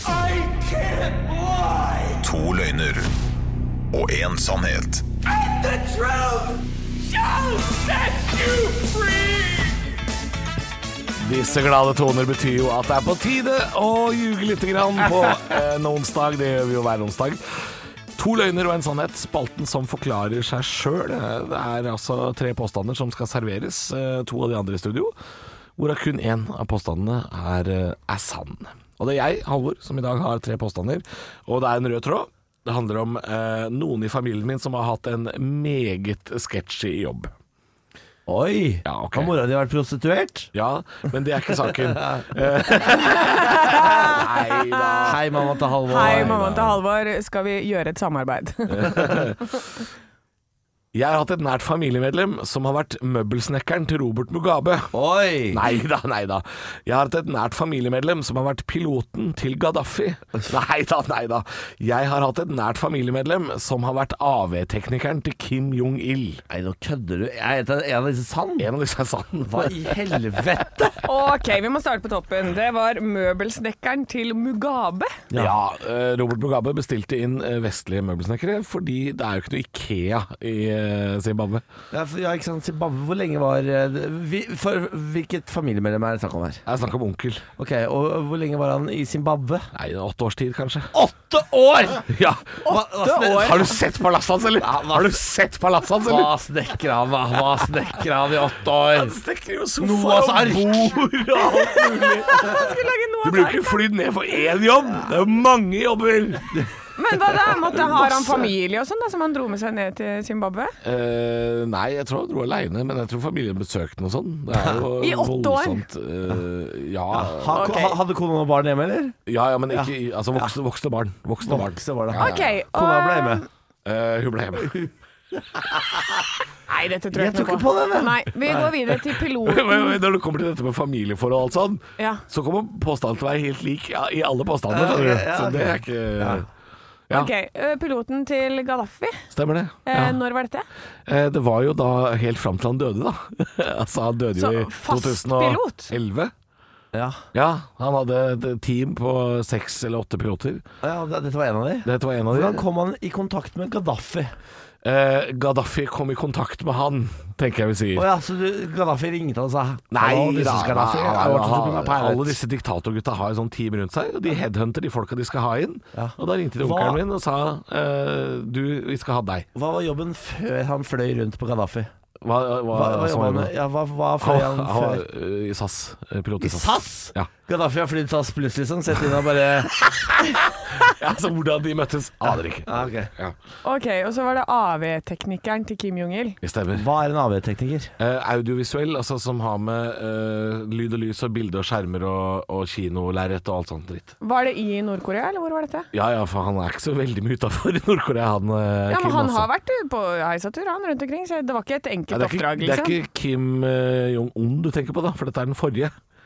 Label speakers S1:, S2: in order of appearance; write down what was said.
S1: Rock.
S2: To løgner og én sannhet.
S3: Disse glade toner betyr jo at det eh, er på tide å ljuge litt grann på en onsdag. Det gjør vi jo hver onsdag. To løgner og en sannhet, spalten som forklarer seg sjøl. Det er altså tre påstander som skal serveres, eh, to av de andre i studio. Hvorav kun én av påstandene er, eh, er sann. Og det er jeg, Halvor, som i dag har tre påstander. Og det er en rød tråd. Det handler om eh, noen i familien min som har hatt en meget sketchy jobb.
S4: Oi!
S3: Ja, ok.
S4: Har mora di vært prostituert?
S3: Ja, men det er ikke saken. Eh, Nei da.
S4: Hei, mamma til Halvor.
S5: Hei, mammaen til Halvor. Skal vi gjøre et samarbeid?
S3: Jeg har hatt et nært familiemedlem som har vært møbelsnekkeren til Robert Mugabe.
S4: Oi!
S3: Nei da, nei da. Jeg har hatt et nært familiemedlem som har vært piloten til Gaddafi. Nei da, nei da. Jeg har hatt et nært familiemedlem som har vært AV-teknikeren til Kim Jong-il.
S4: Nei, nå kødder du. Er det en av disse sann?
S3: En av disse er sann.
S4: Hva i helvete?
S5: Ok, vi må starte på toppen. Det var møbelsnekkeren til Mugabe.
S3: Ja. eh, Robert Mugabe bestilte inn eh, vestlige møbelsnekkere fordi det er jo ikke noe Ikea i eh, Zimbabwe.
S4: Ja, for- ja, ikke sant. Zimbabwe, hvor lenge var eh, vi, For hvilket familiemedlem er det snakk om her?
S3: Det er snakk om onkel.
S4: Ok, Og hvor lenge var han i Zimbabwe?
S3: Nei, en åtte års tid, kanskje.
S4: Åtte år!
S3: Ja.
S4: Hva, hva, sne
S3: Har du sett palasset hans, eller? Har du sett palasset hans, eller?
S4: hva snekra han, hva- hva snekra han i åtte år?
S3: Stekker jo
S4: Noahs
S3: sofaer
S4: ark.
S3: og bord og alt mulig. Du blir jo ikke flydd ned for én jobb. Det er jo mange jobber.
S5: Men hva da? Måtte Har han familie og sånn da, som han dro med seg ned til Zimbabwe?
S3: Eh, nei, jeg tror han dro aleine, men jeg tror familien besøkte den og sånn. Det er jo
S5: I åtte år?
S3: voldsomt, eh, ja,
S4: Ha,
S5: Ok.
S4: ha, hadde kona og barn hjemme, eller?
S3: ja, ja, men ikke altså, voksne, voksne barn. Voksne barn.
S4: Vokse var det.
S5: Ok,
S4: Kona ble
S5: og...
S4: hjemme.
S3: Eh, hun ble hjemme.
S5: Nei, dette tror jeg,
S4: Jeg
S5: ikke
S4: tok
S5: noe på.
S4: ikke på den, jeg.
S5: Nei, vi går videre til
S3: Men-
S5: piloten.
S3: men Når det kommer til dette med familieforhold og alt sånn,
S5: Ja.
S3: så kommer påstanden til å være helt lik ja, i alle påstandene.
S4: Ja,
S3: tror jeg.
S4: ok, ja,
S3: Så det er
S4: ok.
S3: ikke Ja.
S5: Ok, eh, piloten til Gaddafi.
S3: Stemmer det.
S5: Eh,
S3: Ja.
S5: Når var dette?
S3: Eh, Det var jo da helt fram til han døde, da. altså, han døde
S5: Så
S3: jo i
S5: fast
S3: 2011.
S4: Ja.
S3: Ja, han hadde et team på seks eller åtte piloter.
S4: ja, det- dette var en av de.
S3: Dette var en av
S4: Hvordan
S3: de.
S4: kom han i kontakt med Gaddafi?
S3: Eh, Gaddafi kom i kontakt med han, tenker jeg vi sier.
S4: Å ja, så du, Gaddafi ringte han og sa
S3: Nei,
S4: «Hallo, this
S3: da,
S4: is Gaddafi.
S3: nei,
S4: I want you to be my
S3: nei,
S4: pilot».
S3: alle disse diktatorgutta har jo sånn team rundt seg, og de headhunter de folka de skal ha inn.
S4: Ja.
S3: Og da ringte de
S4: Hva-
S3: onkelen min og sa eh, du, vi skal ha deg.
S4: Hva var jobben før han fløy rundt på Gaddafi?
S3: Hva, hva,
S4: Hva, hva
S3: svarer
S4: jobba han
S3: du?
S4: med? Ja, hva, hva fløy
S3: Han,
S4: han
S3: han var
S4: før?
S3: eh, i SAS. eh, Pilot
S4: I SAS?
S3: Ja.
S4: Gaddafi har flydd SAS pluss, liksom. Sett inn og bare
S3: Ja, så Altså, hvordan de møttes, aner ikke.
S4: Ja, ok.
S3: Ja,
S5: Ok, og så var det AV-teknikeren til Kim Jong-il.
S3: det stemmer.
S4: Hva er en AV-tekniker?
S3: Eh, audiovisuell, altså som har med eh, lyd og lys og bilde og skjermer og, og kinolerret og alt sånt dritt.
S5: Var det i Nord-Korea, eller hvor var dette?
S3: Ja ja, for han er ikke så veldig mye utafor Nord-Korea, han eh,
S5: Ja, men
S3: Kim.
S5: han
S3: altså.
S5: har vært på heisatur, han, rundt omkring, så det var ikke et
S3: Ja,
S5: enkelt
S3: det, er ikke,
S5: oppdrag,
S3: det er
S5: liksom.
S3: ikke Kim eh, Jong-un du tenker på, da, for dette er den forrige.